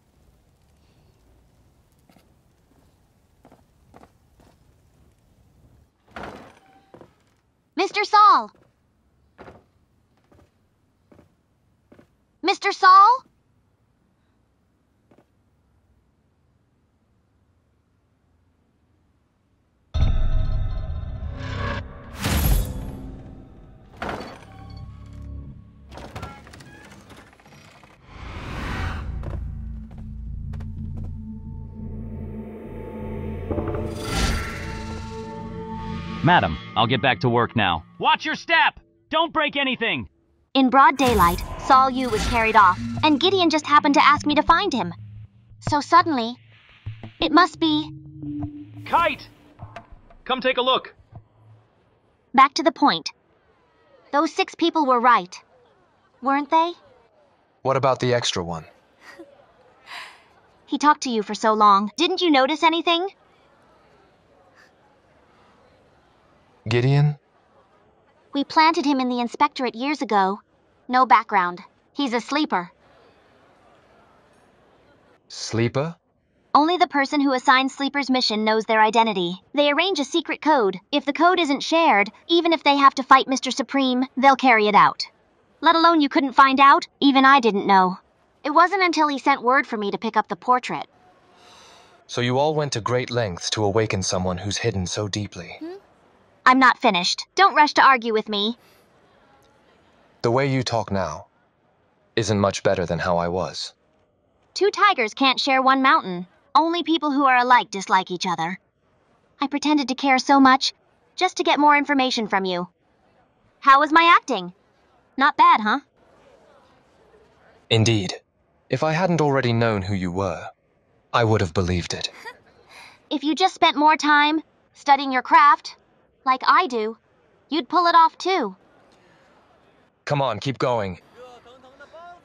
Mr. Saul! Mr. Saul? Madam, I'll get back to work now. Watch your step! Don't break anything! In broad daylight, Saul Yu was carried off, and Gideon just happened to ask me to find him. So suddenly, it must be Kite! Come take a look. back to the point. Those six people were right. Weren't they? What about the extra one? He talked to you for so long. Didn't you notice anything? Gideon? We planted him in the inspectorate years ago. No background. He's a sleeper. Sleeper? Only the person who assigns Sleeper's mission knows their identity. They arrange a secret code. If the code isn't shared, even if they have to fight Mr. Supreme, they'll carry it out. Let alone you couldn't find out, even I didn't know. It wasn't until he sent word for me to pick up the portrait. So you all went to great lengths to awaken someone who's hidden so deeply. Hmm. I'm not finished. Don't rush to argue with me. The way you talk now isn't much better than how I was. Two tigers can't share one mountain. Only people who are alike dislike each other. I pretended to care so much just to get more information from you. How was my acting? Not bad, huh? Indeed. If I hadn't already known who you were, I would have believed it. If you just spent more time studying your craft, like I do, you'd pull it off too. Come on, keep going.